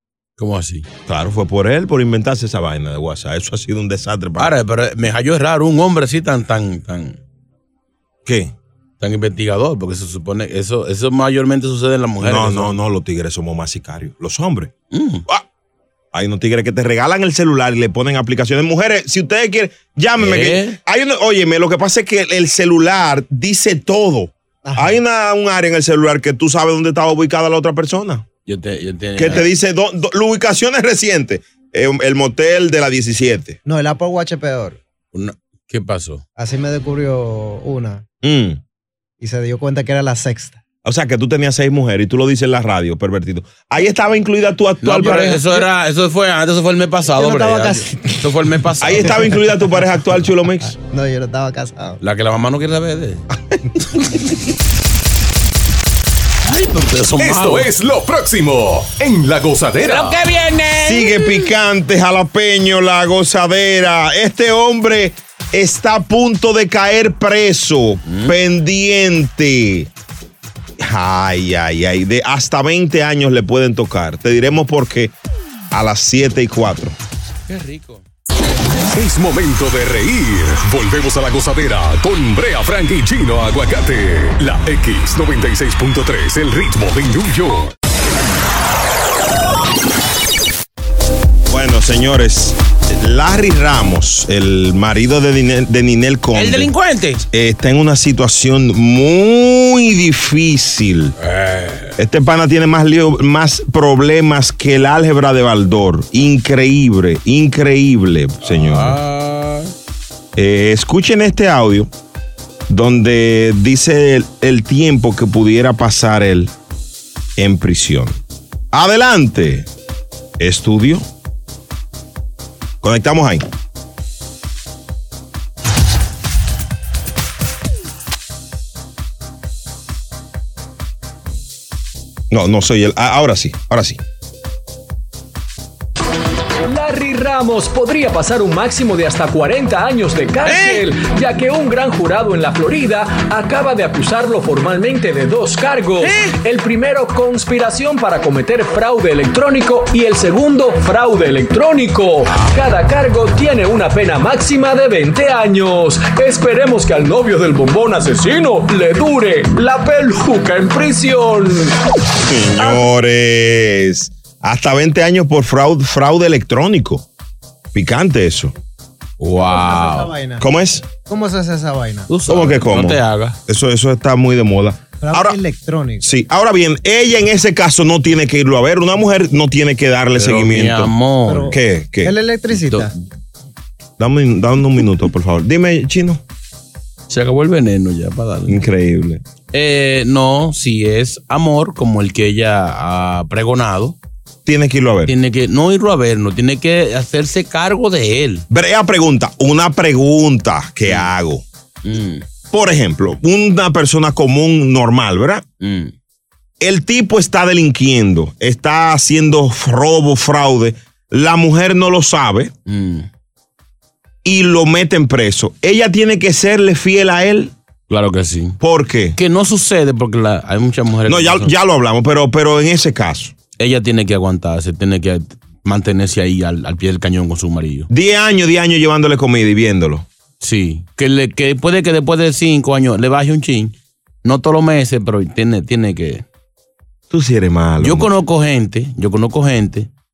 ¿Cómo así? Claro, fue por él, por inventarse esa vaina de WhatsApp. Eso ha sido un desastre para Ahora, pero me halló raro un hombre así tan, tan, tan, ¿Qué? tan investigador, porque se supone que eso, eso mayormente sucede en las mujeres. No, que no, son- no, los tigres somos más sicarios. Los hombres. Mm. Ah, hay unos tigres que te regalan el celular y le ponen aplicaciones. Mujeres, si ustedes quieren, llámenme. ¿Eh? que- hay uno, óyeme, lo que pasa es que el celular dice todo. Hay una, un área en el celular que tú sabes dónde está ubicada la otra persona. Yo te, yo te, Que te dice, do- do- la ubicación es reciente. Eh, el motel de la 17. No, el Apple Watch es peor. una- ¿Qué pasó? Así me descubrió una Mm. y se dio cuenta que era la sexta. O sea, que tú tenías seis mujeres y tú lo dices en la radio, pervertido. Ahí estaba incluida tu No, actual pero pareja. eso era, eso fue antes, eso fue el mes pasado, Yo no hombre, estaba ya, casi- Eso fue el mes pasado. Ahí estaba incluida tu pareja actual, Chulo Mix. No, yo no estaba casado. La que la mamá no quiere saber de. Ay, pero ustedes son Esto malos. es lo próximo en La Gozadera. Sigue picante, jalapeño, la gozadera. Este hombre está a punto de caer preso, Mm. pendiente. Ay, ay, ay. De hasta 20 años le pueden tocar. Te diremos por qué a las 7 y 4. Qué rico. Es momento de reír. Volvemos a la gozadera con Brea Frank y Chino Aguacate. La X96.3, el ritmo de New York. Bueno, señores, Larry Ramos, el marido de Ninel, de Ninel Conde, El delincuente. eh, está en una situación muy difícil. Eh. Este pana tiene más, lío- más problemas que el álgebra de Baldor. Increíble, increíble, señor. Ah. Eh, escuchen este audio donde dice el, el tiempo que pudiera pasar él en prisión. Adelante, estudio. Conectamos ahí. No, no soy él. Ah, ahora sí, ahora sí. Larry Ramos podría pasar un máximo de hasta 40 años de cárcel, ya que un gran jurado en la Florida acaba de acusarlo formalmente de dos cargos. El primero, conspiración para cometer fraude electrónico y el segundo, fraude electrónico. Cada cargo tiene una pena máxima de 20 años. Esperemos que al novio del bombón asesino le dure la peluca en prisión. Señores, hasta 20 años por fraude, fraude electrónico. Picante eso. Esa Wow. vaina. ¿Cómo es? ¿Cómo se hace esa vaina? Tú ¿Cómo sabes, que cómo? No te hagas. Eso, eso está muy de moda. Fraude Ahora, electrónico. sí, ahora bien, ella en ese caso no tiene que irlo a ver. Una mujer no tiene que darle Pero, Mi seguimiento. amor. Pero- ¿Qué? ¿Qué? El electricista. Dame, un- dame un minuto, por favor. Dime, chino. Se acabó el veneno ya para darle. Increíble. Eh, no, si es amor como el que ella ha pregonado, Tiene que irlo a ver. tiene que no irlo a ver, no tiene que hacerse cargo de él. Brea pregunta, una pregunta que hago. Mm, Por ejemplo, una persona común, normal, ¿verdad? mm. El tipo está delinquiendo, está haciendo robo, fraude. La mujer no lo sabe Mm, y lo meten preso. Eh, Ella tiene que serle fiel a él. Claro que sí. ¿Por qué? Que no sucede porque la- hay muchas mujeres. No, que ya, son- ya lo hablamos, pero, pero en ese caso, Ella tiene que aguantarse, tiene que mantenerse ahí al, al pie del cañón con su marido. 10 años, 10 años llevándole comida y viéndolo. Sí. Que, le, que puede que después de cinco años le baje un chin. No todos los meses, pero tiene, tiene que. Tú sí eres malo. Yo conozco gente, yo conozco gente